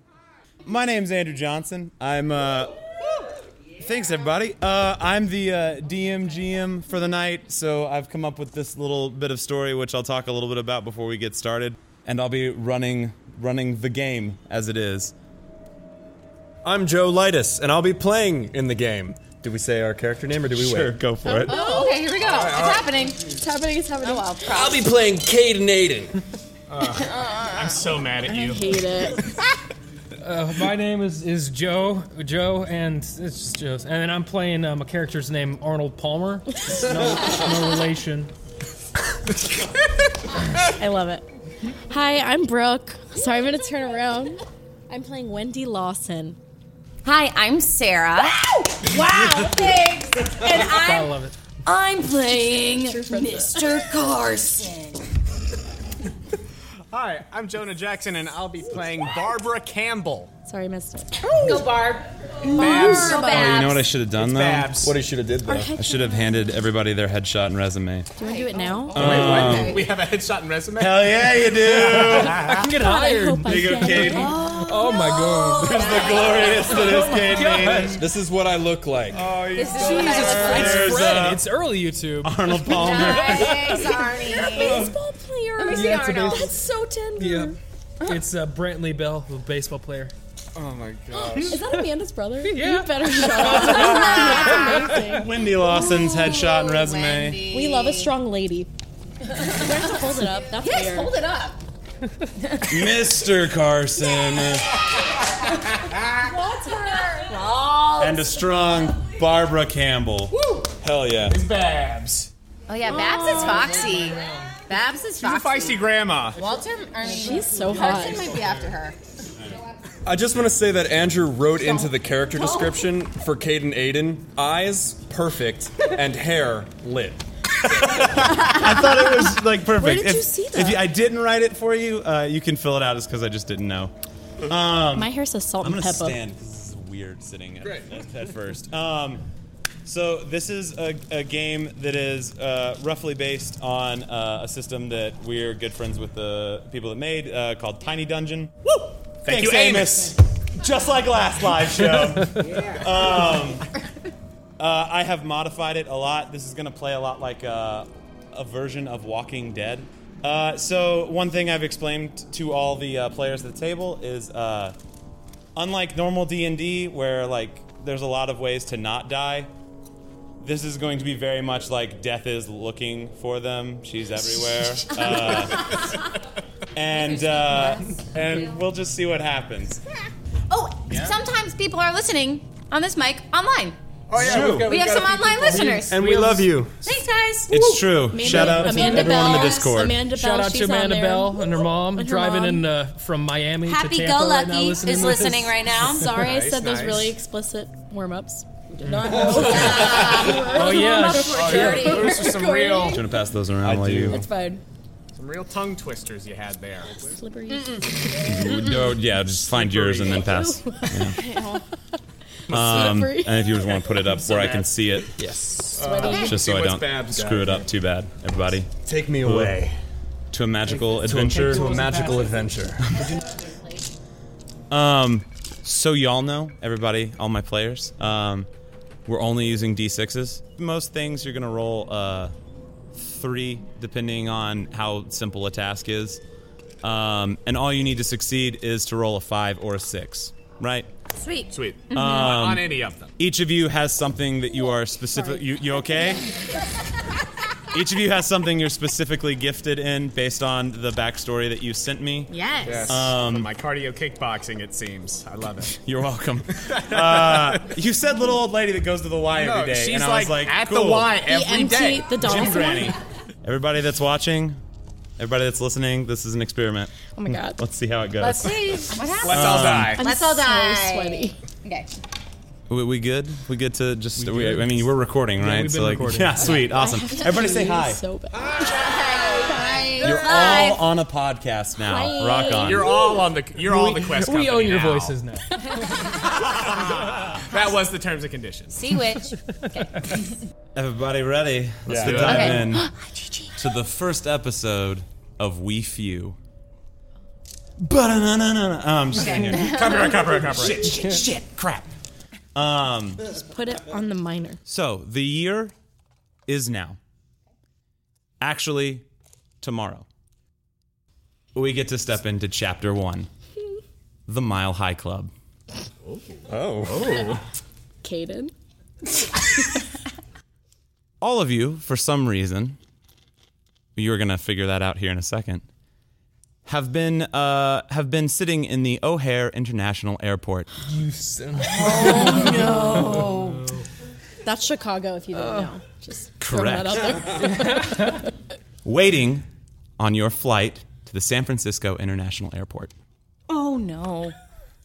My name's Andrew Johnson. I'm. Uh, thanks, everybody. Uh, I'm the uh, DM GM for the night, so I've come up with this little bit of story, which I'll talk a little bit about before we get started, and I'll be running running the game as it is. I'm Joe Lightus, and I'll be playing in the game. Do we say our character name or do we Sure, wait? go for it. Oh, okay, here we go. it's happening. It's happening. It's happening. Oh, wow. I'll be playing Caden Aiden. Uh, I'm so mad at you. hate it. My name is, is Joe, Joe, and it's just Joe's. And then I'm playing um, a character's name, Arnold Palmer. No, no relation. I love it. Hi, I'm Brooke. Sorry, I'm going to turn around. I'm playing Wendy Lawson. Hi, I'm Sarah. Wow, thanks. And I I'm love it. I'm playing Mr. Carson. Hi, I'm Jonah Jackson, and I'll be playing Barbara Campbell. Sorry, I missed it. Go Barb. Babs. Go Babs. Babs. Oh, you know what I should have done though? Babs. What he should have did though. I should have handed everybody their headshot and resume. Do you want to do it now? Um, we have a headshot and resume. Hell yeah, you do! I can get I hired. hope I you go, get it. Caden. Oh my god. There's the glorious that is Caden. This is what I look like. Oh. This is what I There's, It's Fred. uh, it's early, you two. Arnold Palmer. was like. Nice, Arnie. Baseball player. Let me see Yeah, it's a Arnold. That's so tender. Yeah. It's uh, Brantley Bell, the baseball player. Oh my gosh. Is that Amanda's brother? Yeah. You better shut up. That's amazing. Wendy Lawson's headshot and resume. We love a strong lady. Do I have to hold it up? That's Yes, weird. hold it up. Mr. Carson Oh, and a strong Barbara Campbell. Hell yeah. Babs. oh yeah, Babs is foxy. Babs is She's a foxy. feisty grandma. Walter, I mean, She's so Carson hot. might be after her. I just want to say that Andrew wrote into the character description for Caden Aiden eyes perfect and hair lit. I thought it was like perfect. Where did if, you see if that? I didn't write it for you, uh, you can fill it out. It's because I just didn't know. Um, My hair says salt I'm and gonna pepper. stand because this is weird sitting at, at, at first. Um, so this is a, a game that is uh, roughly based on uh, a system that we're good friends with the people that made uh, called Tiny Dungeon. Woo! Thank you, Amos. Just like last live show. um, uh, I have modified it a lot. This is going to play a lot like uh, a version of Walking Dead. Uh, so one thing I've explained to all the uh, players at the table is. Uh, unlike normal d&d where like there's a lot of ways to not die this is going to be very much like death is looking for them she's everywhere uh, and uh, and we'll just see what happens Oh, sometimes people are listening on this mic online. Oh yeah, True. we've got- We have some online listeners. and we love you. Thanks, guys. it's true Amanda- shout out to Amanda everyone Bell. in the discord Amanda Bell, Shout out she's to Amanda on there. Bell and her mom, And her driving mom. in uh, from Miami Happy Go to Tampa right Lucky now, listening is to this. listening right now. Sorry, I Nice, said those nice. really explicit warm-ups. Oh yeah, Those are some real, going to pass those around while It's fine. some real tongue twisters you had there. Slippery. you no, yeah just find yours and then pass um, Slippery. and if you just want to put it up where i can see it Yes. just See so i what's don't Babs got. screw it up too bad everybody Take me away to a magical to a, adventure to a magical adventure. Um, so y'all know, everybody, all my players, um, we're only using d6s. Most things you're gonna roll uh, three, depending on how simple a task is, um, and all you need to succeed is to roll a five or a six, right? Sweet. Sweet. Um, on on any of them. Each of you has something that you are specific. You, you okay? Each of you has something you're specifically gifted in based on the backstory that you sent me. Yes. Um, my cardio kickboxing, it seems. I love it. You're welcome. Uh, you said little old lady that goes to the Y No, every day, she's and I like, was like, at cool. the Y The every empty, day. the Jim Donald Granny. Everybody that's watching, everybody that's listening, this is an experiment. Oh my god. Let's see how it goes. Let's see what happens. Let's Um, all die. I'm Let's all so die. sweaty. Okay. we, we good? We good to just? We good. I mean, we're recording, right? we've So, been like- recording. Yeah, sweet, awesome. Everybody say hi. So bad. You're all on a podcast now. Hi. Rock on. You're all on the. You're all the quest. we own company your now. voices now. That was the terms and conditions. See which. Everybody ready? Let's Yeah. dive Okay. in to the first episode of We Few. Ba-da-na-na-na-na. Oh, I'm just Okay. sitting here. Copyright, copyright, copyright. Shit, shit, shit, crap. Um, Just put it on the minor. so the year is now. Actually, tomorrow. We get to step into chapter one the Mile High Club. Oh. Caden. all of you, for some reason, you're gonna figure that out here in a second, have been uh, have been sitting in the O'Hare International Airport. You son of- That's Chicago if you don't know. Just throwing that out there. waiting on your flight to the San Francisco International Airport. Oh no.